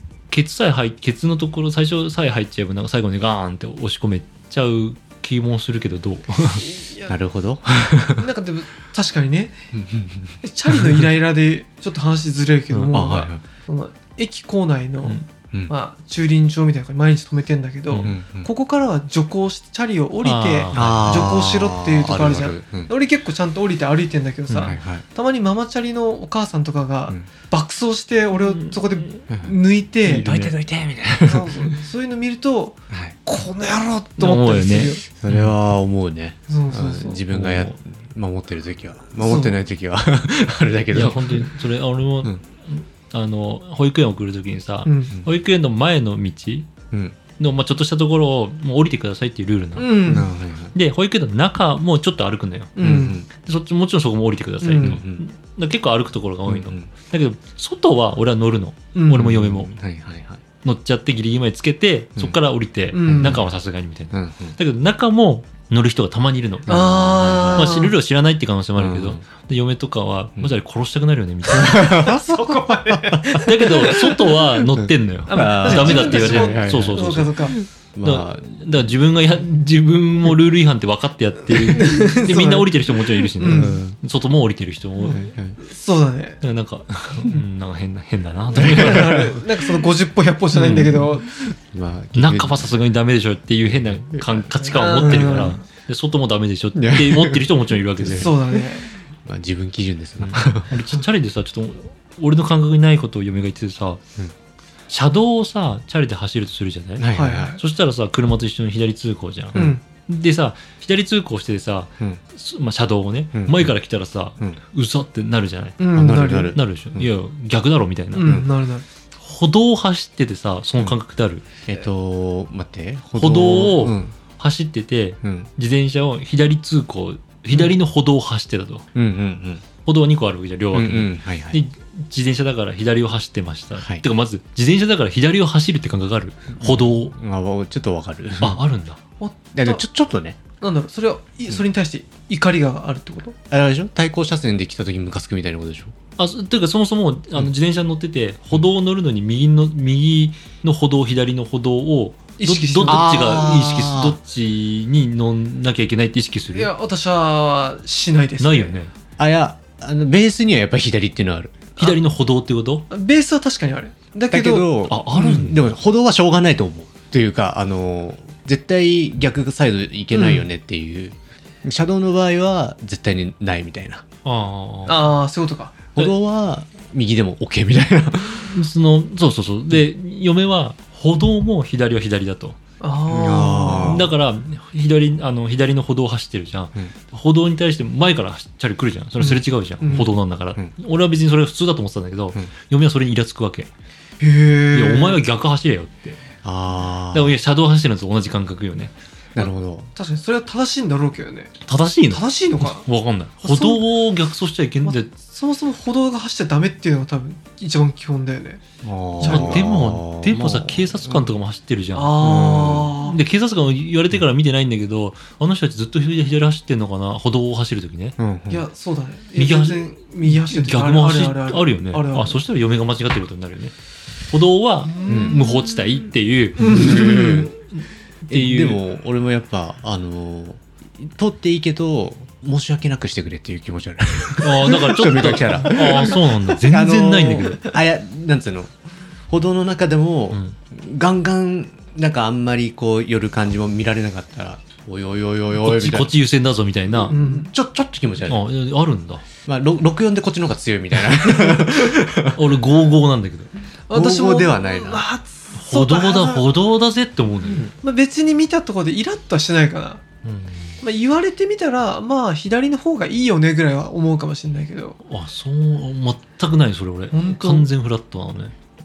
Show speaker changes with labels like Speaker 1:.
Speaker 1: ケツさえ入っケツのところ最初さえ入っちゃえばなんか最後にガーンって押し込めちゃう気もするけどどう
Speaker 2: い
Speaker 3: な
Speaker 2: や
Speaker 3: るほど。
Speaker 2: なんかでも確かにねチャリのイライラでちょっと話ずれるけども、
Speaker 3: あはいはい
Speaker 2: その駅構内の、
Speaker 1: うん
Speaker 3: うん
Speaker 2: まあ、駐輪場みたいなとこに毎日止めてんだけど、
Speaker 3: うんうん
Speaker 2: ここからは徐行しチャリを降りて
Speaker 1: あ
Speaker 2: 徐行しろっていうとこあるじゃん
Speaker 3: あるある
Speaker 2: 俺結構ちゃんと降りて歩いてんだけど
Speaker 3: うん
Speaker 2: さ、
Speaker 3: はいはい
Speaker 2: たまにママチャリのお母さんとかが
Speaker 3: うん
Speaker 2: 爆走して俺をそこで抜い
Speaker 3: うん
Speaker 2: て、
Speaker 3: どいてどいてみたいな。
Speaker 2: そう そうそういうの見ると
Speaker 3: はい
Speaker 2: この野郎と思ったりするよ
Speaker 3: それは思うね。
Speaker 2: そうそうそ
Speaker 3: う
Speaker 2: う
Speaker 3: ん自分がや守ってる時は守ってない時は あれだけ
Speaker 1: いや
Speaker 3: ど
Speaker 1: 本当にそれ俺も、
Speaker 3: うん
Speaker 1: あの保育園送る時にさ、
Speaker 2: うん
Speaker 1: 保育園の前の道
Speaker 3: うん
Speaker 1: の、まあ、ちょっとしたところをもう降りてくださいっていうルールなの、
Speaker 2: うん
Speaker 3: なはいはい
Speaker 1: で保育園の中もちょっと歩くのよ
Speaker 2: う
Speaker 3: うんん
Speaker 1: でそっちもちろんそこも降りてください、
Speaker 2: うん
Speaker 1: だ
Speaker 3: うん
Speaker 1: か
Speaker 3: うん
Speaker 1: ら結構歩くところが多いの、
Speaker 3: うんうん
Speaker 1: だけど外は俺は乗るの、
Speaker 2: うん
Speaker 1: 俺も嫁も
Speaker 3: はいはいはい
Speaker 1: 乗っちゃってギリギリまでつけてそこから降りて、
Speaker 2: うん
Speaker 1: 中はさすがにみたいな
Speaker 3: うんうん
Speaker 1: だけど中も乗る人がたまにいるの
Speaker 2: あ
Speaker 1: ま
Speaker 2: ー
Speaker 1: あ、ルールを知らないって可能性もあるけど、
Speaker 3: うん
Speaker 1: で嫁とかは「
Speaker 3: うん
Speaker 1: もしあれ殺したくなるよね」みたい な
Speaker 2: そこまで
Speaker 1: だけど外は乗ってんのよ
Speaker 2: あまあ
Speaker 1: ダメだって言われ
Speaker 2: 自分
Speaker 1: て
Speaker 3: た
Speaker 1: る
Speaker 3: ちも
Speaker 1: そうそう
Speaker 2: そ
Speaker 1: そううそ
Speaker 2: か
Speaker 1: う
Speaker 2: そうか
Speaker 1: だ
Speaker 3: ま
Speaker 1: からだから自分がや自分もルール違反って分かってやって るでみんな降りてる人ももちろんいるしね、
Speaker 3: あう
Speaker 2: うん
Speaker 3: ん
Speaker 1: 外も降りてる人も、
Speaker 3: は
Speaker 1: だ
Speaker 3: いはい
Speaker 2: そうだ ね
Speaker 1: から なんか、うん、なんか変な変だなと思いながら
Speaker 2: なんかその50歩100歩じゃないんだけど、
Speaker 3: まあ
Speaker 1: 中はさすがにダメでしょっていう変な感価値観を持ってるから、
Speaker 2: うん
Speaker 1: で外もダメでしょって持ってる人ももちろんいるわけ で
Speaker 2: そうだね
Speaker 3: まあ自分基準ですよね
Speaker 1: 俺ちょチャリでさちょっと俺の感覚にないことを嫁が言っててさ、車道をさチャリで走るとするじゃない、
Speaker 3: はいはいは
Speaker 2: はいい。
Speaker 1: そしたらさ車と一緒に左通行じゃん、
Speaker 2: うん
Speaker 1: でさ左通行しててさ、
Speaker 3: うん
Speaker 1: すまあ、車道をね、
Speaker 3: うん
Speaker 1: 前から来たらさ、
Speaker 3: うん
Speaker 1: うさってなるじゃない、
Speaker 2: うん
Speaker 3: なるなる
Speaker 1: なるでしょ、
Speaker 3: うん
Speaker 1: いや逆だろみたいな、
Speaker 2: うんなるなる
Speaker 1: 歩道を走っててさその感覚ってある、
Speaker 3: えっと、待って。歩
Speaker 1: 歩道を
Speaker 3: うん。
Speaker 1: 走ってて
Speaker 3: うん。
Speaker 1: 自転車を左通行左の歩道を走ってたと、
Speaker 3: うんうん
Speaker 1: 歩道は2個あるわけじゃん両
Speaker 3: うん。う
Speaker 1: 脇
Speaker 3: ん
Speaker 1: に、
Speaker 3: うん。はいは
Speaker 1: で
Speaker 3: い。
Speaker 1: 自転車だから左を走ってました、
Speaker 3: はい
Speaker 1: てかまず自転車だから左を走るって感覚ある歩道を、
Speaker 3: まあ、ちょっとわかる。
Speaker 1: ああるんだ
Speaker 2: おっ
Speaker 3: いやでも
Speaker 2: と
Speaker 3: ちょ、ちょっとね。
Speaker 2: なんだろうそれはいそれに対して怒りがあるってこと
Speaker 3: あれでしょ対向車線で来た時ムカつくみたいなことでしょ
Speaker 1: あそていうかそもそもあの
Speaker 3: うん
Speaker 1: 自転車に乗ってて歩道を乗るのに右の右の歩道左の歩道をど
Speaker 2: 意識して
Speaker 1: どどっちが
Speaker 3: あー
Speaker 1: 意識すどっちに乗んなきゃいけないって意識する
Speaker 2: いや私はしないです
Speaker 1: ないよね
Speaker 3: あ、いや、あの、ベースにはやっぱり左っていうのはある。
Speaker 1: 左の歩道ってこと
Speaker 2: ベースは確かにあるだけ
Speaker 3: だけ
Speaker 2: ど
Speaker 3: ど、
Speaker 1: ああるん
Speaker 3: で
Speaker 1: だ、
Speaker 3: も歩道はしょうがないと思う。というか、あの、絶対逆サイド行けないよねっていう。車道の場合は絶対にないみたいな。
Speaker 1: ああ
Speaker 2: ああそういうことか
Speaker 3: 歩道は右でも OK みたいな。
Speaker 1: そのそうそうそうで嫁は歩道も左は左だと
Speaker 2: あ
Speaker 3: ー
Speaker 1: だから左あの左の歩道を走ってるじゃん、
Speaker 3: うん
Speaker 1: 歩道に対して前からチャリ来るじゃんそれすれ違うじゃん、
Speaker 2: うん
Speaker 1: 歩道なんだから、
Speaker 3: うん
Speaker 1: 俺は別にそれが普通だと思ってたんだけど、
Speaker 3: うん
Speaker 1: 嫁はそれにイラつくわけ、
Speaker 2: あへえ
Speaker 1: いやお前は逆走れよって
Speaker 3: あ
Speaker 1: だからいや車道走ってるのと同じ感覚よね
Speaker 3: あ、なるほど。
Speaker 2: 確かにそれは正しいんだろうけどね
Speaker 1: 正しいの
Speaker 2: 正しいのか
Speaker 1: わかんない歩
Speaker 2: そう
Speaker 1: 道を逆走しちゃいけんで、
Speaker 2: そもそも歩道が走っちゃダメっていうのが多分一番基本だよね
Speaker 3: じ
Speaker 2: じ
Speaker 1: ま
Speaker 2: ゃ
Speaker 1: あでもでもさ警察官
Speaker 3: と
Speaker 1: とかも走ってるじゃん
Speaker 2: ああ
Speaker 1: で警察官言われてから見てないんだけどあの人たちずっと左左走ってんのかな歩道を走るときね
Speaker 2: いやそうだね
Speaker 1: 右
Speaker 2: 全
Speaker 1: 走
Speaker 2: 然右走ってる
Speaker 1: 逆も走
Speaker 2: あるあるある
Speaker 1: あるよね
Speaker 2: あるある
Speaker 1: あそしたら嫁が間違ってることになるよね歩道は
Speaker 2: うん
Speaker 1: 無法地帯っていう
Speaker 2: うん
Speaker 3: うん
Speaker 1: っていう
Speaker 3: でも俺もやっぱあのー取っていいけど申し訳なくしてくれっていう気持ちある
Speaker 1: あーだからちょっ
Speaker 3: 人目が来
Speaker 1: と
Speaker 3: たら
Speaker 1: ああそ うなんだ全然ないんだけど、
Speaker 3: あのーあいやなんつうの歩道の中でも、
Speaker 1: うん
Speaker 3: ガンガンなんかあんまりこう寄る感じも見られなかったらおいおいおいおい
Speaker 1: こ
Speaker 3: お
Speaker 1: っ
Speaker 3: いみ
Speaker 1: ち
Speaker 3: たい
Speaker 1: こっ
Speaker 3: な
Speaker 1: ち優先だぞみたいな、
Speaker 2: うん
Speaker 3: ちょちょっと気持ち悪い、
Speaker 1: ああるんだ
Speaker 3: まあ、ろ64でこっちの方が強いみたいな
Speaker 1: 俺55なんだけど
Speaker 2: 私
Speaker 3: 合
Speaker 2: も
Speaker 3: 法ではないな
Speaker 2: あそ
Speaker 1: 歩
Speaker 2: うか
Speaker 1: 道だ歩道だぜって思うのよ、
Speaker 2: まあ、別に見たところでイラッとはしてないかな、まあ、言われてみたらまあ左の方がいいよねぐらいは思うかもしれないけど
Speaker 1: あそう全くないそれ俺
Speaker 2: 本当
Speaker 1: 完全フラットなのね